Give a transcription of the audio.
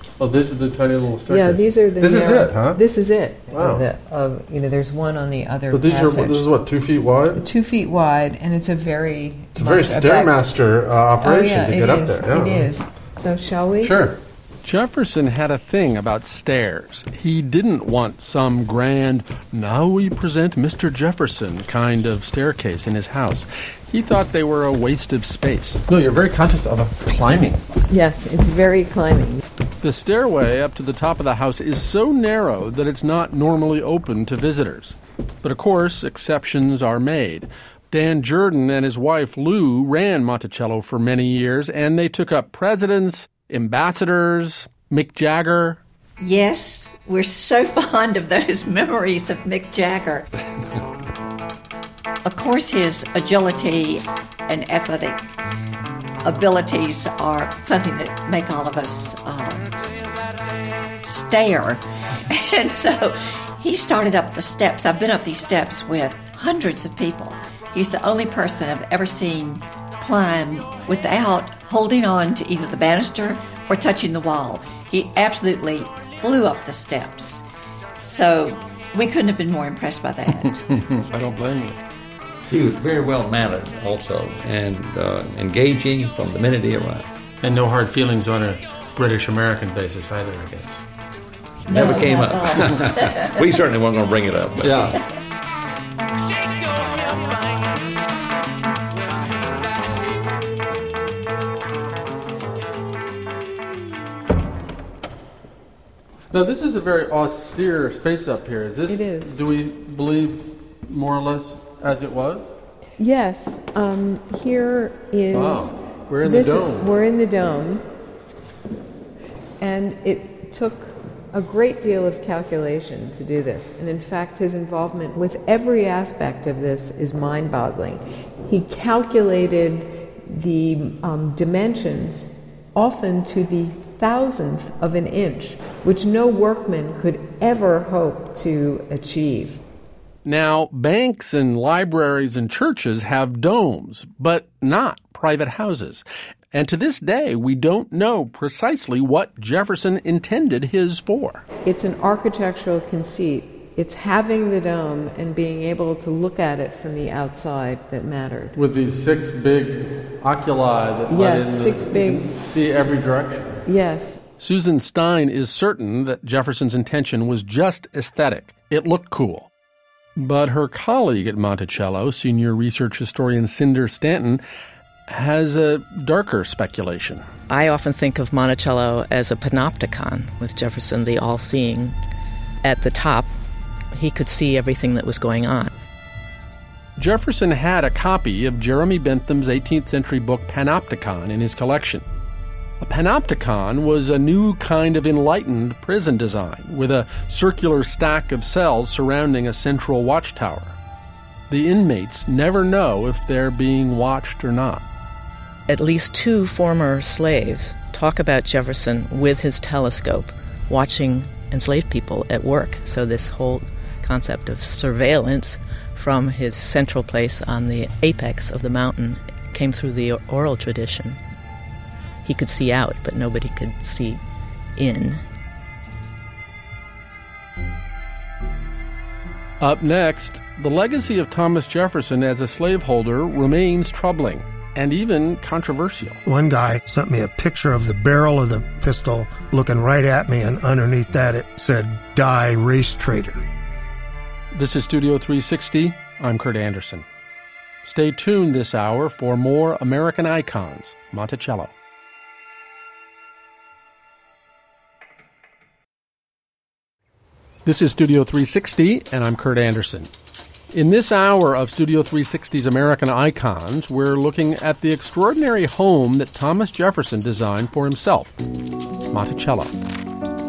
Oh, this is the tiny little staircase. Yeah, these are the. This is it, huh? This is it. Wow. The, uh, you know, there's one on the other. But these are this is what two feet wide. two feet wide, and it's a very. It's a very stairmaster uh, operation oh, yeah, to it get up is. there. It Yeah. is. So shall we? Sure. Jefferson had a thing about stairs. He didn't want some grand, now we present Mr. Jefferson kind of staircase in his house. He thought they were a waste of space. No, you're very conscious of a climbing. Yes, it's very climbing. The stairway up to the top of the house is so narrow that it's not normally open to visitors. But of course, exceptions are made. Dan Jordan and his wife Lou ran Monticello for many years, and they took up presidents, ambassadors, Mick Jagger. Yes, we're so fond of those memories of Mick Jagger. of course, his agility and athletic abilities are something that make all of us uh, stare. And so he started up the steps. I've been up these steps with hundreds of people. He's the only person I've ever seen climb without holding on to either the banister or touching the wall. He absolutely flew up the steps. So we couldn't have been more impressed by that. I don't blame you. He was very well mannered also and uh, engaging from the minute he arrived. And no hard feelings on a British American basis either, I guess. Never came up. we certainly weren't going to bring it up. But Yeah. Now, this is a very austere space up here. Is this? It is. Do we believe more or less as it was? Yes. Um, here is. Wow. We're in the this is- dome. we're in the dome. And it took a great deal of calculation to do this. And in fact, his involvement with every aspect of this is mind boggling. He calculated the um, dimensions often to the thousandth of an inch, which no workman could ever hope to achieve. Now, banks and libraries and churches have domes, but not private houses. And to this day, we don't know precisely what Jefferson intended his for. It's an architectural conceit. It's having the dome and being able to look at it from the outside that mattered. With these six big oculi that let Yes, in the- six big- see every direction. Yes. Susan Stein is certain that Jefferson's intention was just aesthetic It looked cool. But her colleague at Monticello, senior research historian Cinder Stanton, has a darker speculation. I often think of Monticello as a panopticon, with Jefferson the all seeing. At the top, he could see everything that was going on. Jefferson had a copy of Jeremy Bentham's 18th century book Panopticon in his collection. A panopticon was a new kind of enlightened prison design with a circular stack of cells surrounding a central watchtower. The inmates never know if they're being watched or not. At least two former slaves talk about Jefferson with his telescope watching enslaved people at work. So, this whole concept of surveillance from his central place on the apex of the mountain came through the oral tradition. He could see out, but nobody could see in. Up next, the legacy of Thomas Jefferson as a slaveholder remains troubling and even controversial. One guy sent me a picture of the barrel of the pistol looking right at me, and underneath that it said, Die Race Trader. This is Studio 360. I'm Kurt Andersen. Stay tuned this hour for more American icons, Monticello. This is Studio 360, and I'm Kurt Andersen. In this hour of Studio 360's American Icons, we're looking at the extraordinary home that Thomas Jefferson designed for himself Monticello.